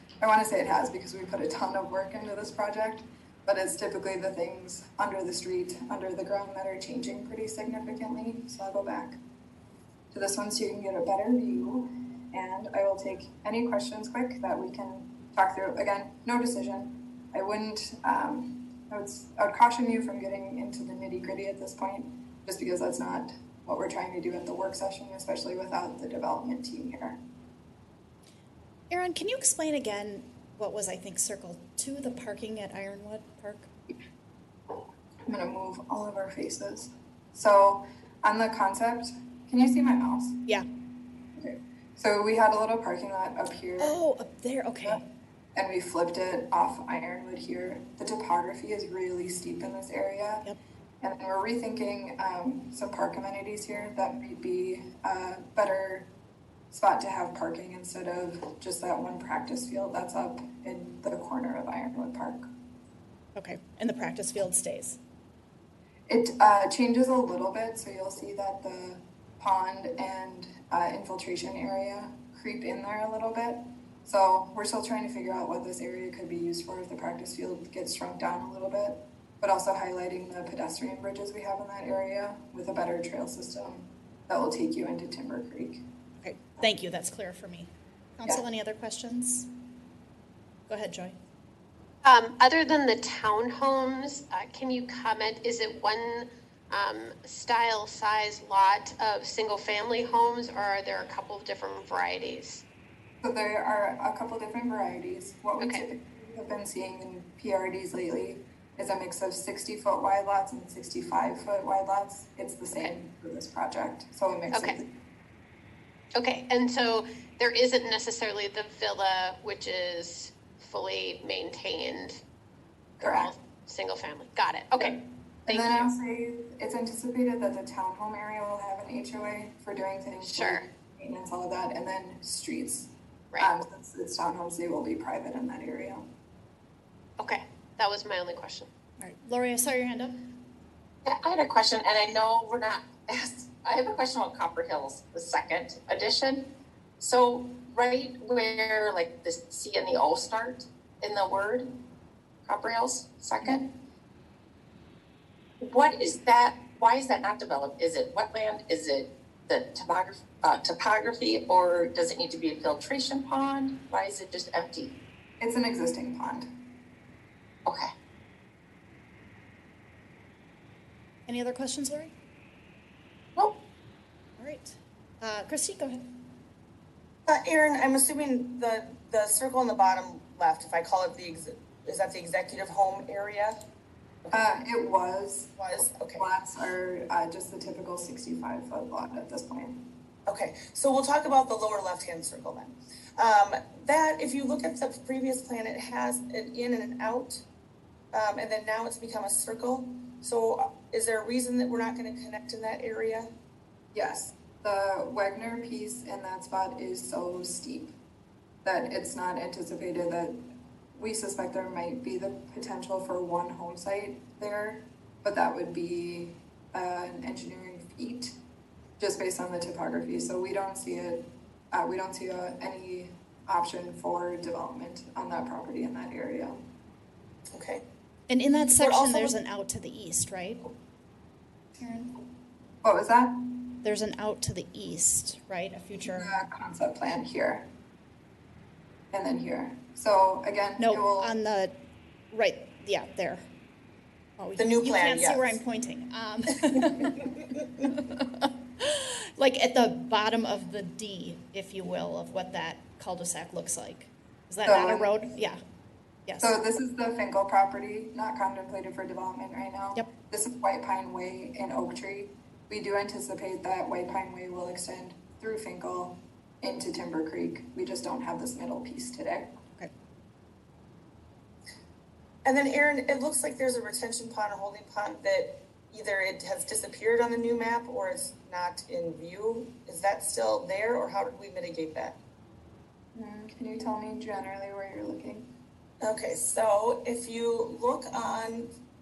I want to say it has because we put a ton of work into this project, but it's typically the things under the street, under the ground that are changing pretty significantly. So I'll go back to this one so you can get a better view. And I will take any questions quick that we can talk through. Again, no decision. I wouldn't, um, I would, s- I would caution you from getting into the nitty gritty at this point, just because that's not what we're trying to do at the work session, especially without the development team here. Aaron, can you explain again what was, I think, circled to the parking at Ironwood Park? I'm gonna move all of our faces. So on the concept, can you see my mouse? Yeah. Okay. So we had a little parking lot up here. Oh, up there, okay. and we flipped it off Ironwood here. The topography is really steep in this area. Yep. And we're rethinking um, some park amenities here that might be a better spot to have parking instead of just that one practice field that's up in the corner of Ironwood Park. Okay, and the practice field stays. It uh, changes a little bit, so you'll see that the pond and uh, infiltration area creep in there a little bit. So we're still trying to figure out what this area could be used for if the practice field gets shrunk down a little bit, but also highlighting the pedestrian bridges we have in that area with a better trail system that will take you into Timber Creek. Okay, thank you, that's clear for me. Council, Yeah. any other questions? Go ahead, Joy. Um, other than the townhomes, uh, can you comment, is it one, um, style, size, lot of single-family homes, or are there a couple of different varieties? So there are a couple different varieties. What we Okay. typically have been seeing in PRDs lately is a mix of sixty foot wide lots and sixty five foot wide lots. It's the same for this project, so a mix of. Okay. Okay, and so there isn't necessarily the villa, which is fully maintained, Correct. single-family, got it, okay, And thank then I'll you. say, it's anticipated that the townhome area will have an HOA for doing things. Sure. like Maintenance, all of that, and then streets. Right, Um, since it's townhomes, they will be private in that area. okay, that was my only question. All right, Lori, I saw your hand up. Yeah, I had a question, and I know we're not, I have a question about Copper Hills, the second edition. So right where like the C and the O start in the word, Copper Hills, second? What is that, why is that not developed? Is it wetland? Is it the topography, uh, topography, or does it need to be a filtration pond? Why is it just empty? It's an existing pond. Okay. Any other questions, Lori? Nope. All right. Uh, Christy, go ahead. Uh, Aaron, I'm assuming the, the circle in the bottom left, if I call it the, ex- is that the executive home area? Uh, it was, Was, okay, lots are, uh, just the typical sixty-five foot lot at this point. okay, so we'll talk about the lower left-hand circle then. Um, that, if you look at the previous plan, it has an in and an out, um, and then now it's become a circle. So uh, is there a reason that we're not gonna connect in that area? Yes, the Wagner piece in that spot is so steep that it's not anticipated that, we suspect there might be the potential for one home site there, but that would be uh, an engineering feat just based on the topography, so we don't see it, uh, we don't see uh, any option for development on that property in that area. Okay, And in that section, also- there's an out to the east, right? Aaron, What was that? there's an out to the east, right? A future, The concept plan here. And then here, so again, it no, will. on the, right, yeah, there. Oh, The you- new plan, You can't see where yes. I'm pointing. Um, Like at the bottom of the D, if you will, of what that cul-de-sac looks like. Is that not a So- road? Yeah, yes. So this is the Finkel property, not contemplated for development right now. Yep. This is White Pine Way and Oak Tree. We do anticipate that White Pine Way will extend through Finkel into Timber Creek. We just don't have this middle piece today. Okay. and then Aaron, it looks like there's a retention pond, a holding pond that either it has disappeared on the new map or it's not in view. Is that still there, or how did we mitigate that? Mm, Can you tell me generally where you're looking? Okay, so if you look on